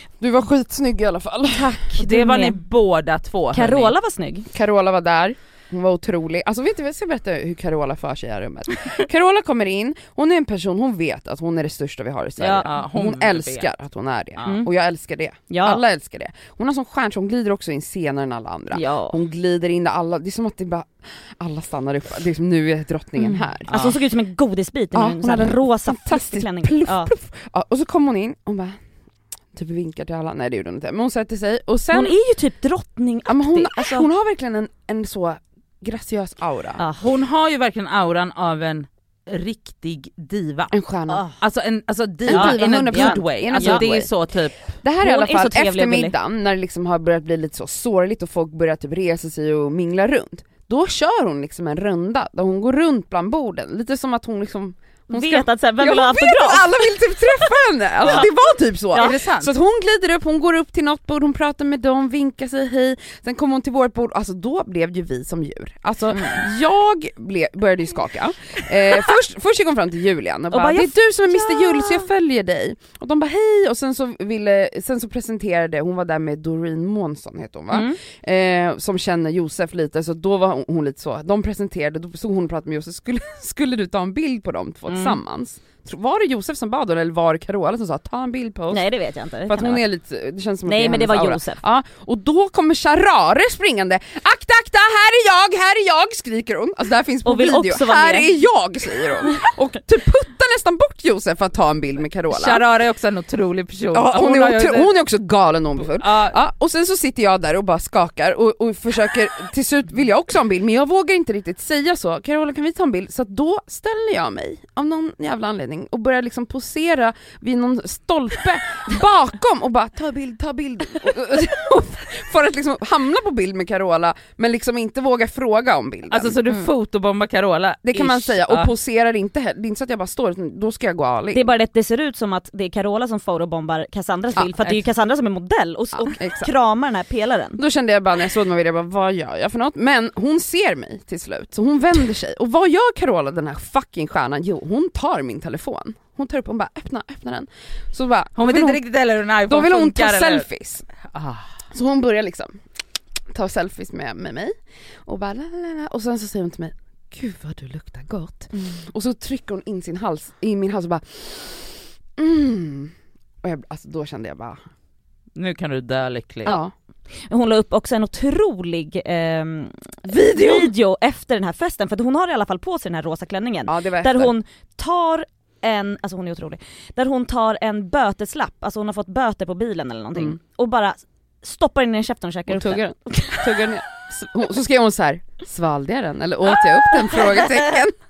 Du var skitsnygg i alla fall. tack Det du var ni med. båda två hörni. Carola var snygg. Carola var där, hon var otrolig. Alltså vet du vad, jag ska berätta hur Carola för sig i det här rummet. Carola kommer in, hon är en person, hon vet att hon är det största vi har i Sverige. Ja, ja, hon hon älskar att hon är det. Mm. Och jag älskar det. Ja. Alla älskar det. Hon har sån stjärn så hon glider också in senare än alla andra. Ja. Hon glider in där alla, det är som att det bara, alla stannar upp, det är som nu är drottningen här. Alltså hon såg ut som en godisbit i Ja, min så här rosa fantastisk klänning. pluff, Ja. pluff. Ja, och så kom hon in och bara typ vinkar till alla, nej det gjorde hon inte, men hon sätter sig och sen, Hon är ju typ drottning. ja, men hon, alltså- hon har verkligen en, en så graciös aura. Ja. Hon har ju verkligen auran av en riktig diva. En stjärna. Ah. Alltså en alltså diva diva, in a 100%. good way. In a Alltså good det way. är så typ, Det här är i Hon alla är så fall trevlig och billig. eftermiddagen när det liksom har börjat bli lite så sorgligt och folk börjar typ resa sig och mingla runt. Då kör hon liksom en runda där hon går runt bland borden, lite som att hon liksom hon ska- Vet att såhär, vem Ja, vill ha hon vet autograf? att alla vill typ träffa henne! Alltså, det var typ så. är det sant? Så att hon glider upp, hon går upp till något bord, hon pratar med dem, vinkar sig hej, sen kommer hon till vårt bord, alltså då blev ju vi som djur. Alltså Mm. jag ble, började ju skaka. Eh, först, först jag kom fram till Julian och bara, bara, det jag- är du som är Mr ja." Jul så jag följer dig. Och de bara hej och sen så, ville, sen så presenterade, hon var där med Doreen Månsson heter hon va? Mm. eh, som känner Josef lite, så då var hon, hon lite så, de presenterade, då stod hon och pratade med Josef, skulle, skulle du ta en bild på dem två Mm. tillsammans? tro- Var det Josef som bad då, eller var det Carola som sa ta en bild på oss? Nej det vet jag inte. Det För att kan hon det är lite, det känns som vara. att Nej är men det hennes var aura. Josef. Ja, och då kommer Charare springande. Akta, akta, här är jag, här är jag skriker hon. Alltså det här finns på Och vill video. också vara Här med. är jag säger hon. Och typ puttar nästan bort Josef för att ta en bild med Carola. Charar är också en otrolig person. Ja, hon, har ju- är otro, hon är också galen när hon blir full. Ja, Ja, och sen så sitter jag där och bara skakar och, och försöker, till slut vill jag också ha en bild men jag vågar inte riktigt säga så, Carola kan vi ta en bild? Så att då ställer jag mig av någon jävla anledning och börjar liksom posera vid någon stolpe bakom och bara ta bild, ta bild. Och, och, och, för att liksom hamna på bild med Carola men liksom inte våga fråga om bilden. Alltså så du fotobombar Carola? Mm. det kan man Ish. säga, och Ja. poserar inte heller, det är inte så att jag bara står utan då ska jag gå all in. Det är bara det att det ser ut som att det är Carola som får och bombar Cassandras Ja, bild för att det är ju Cassandra som är modell och, och Ja, exakt. kramar den här pelaren. Då kände jag bara när jag såg Maria, jag bara, vad gör jag för något? Men hon ser mig till slut, så hon vänder sig. Och vad gör Carola den här fucking stjärnan? Jo, hon tar min telefon. Hon tar upp hon bara öppna, öppna den. Så bara, Hon vet vill inte riktigt heller hur en iPhone då vill hon ta funkar, eller? selfies. Ah. Så hon börjar liksom ta selfies med, med mig och bara la, la, la, och sen så säger hon till mig Gud vad du luktar gott. Mm. Och så trycker hon in sin hals, i min hals och bara mm. Och jag, alltså då kände jag bara, Nu kan du dö lycklig. ja. Hon la upp också en otrolig ehm, Video! video efter den här festen för att hon har i alla fall på sig den här rosa klänningen. ja det var Där efter. hon tar en, alltså hon är otrolig, där hon tar en böteslapp, alltså hon har fått böter på bilen eller någonting Mm. och bara stoppar in den i käften och käkar Hon upp den. tuggar den. Tuggar ner. Så- hon- Så skrev hon så här, svalde jag den eller åt jag upp den? Frågetecken.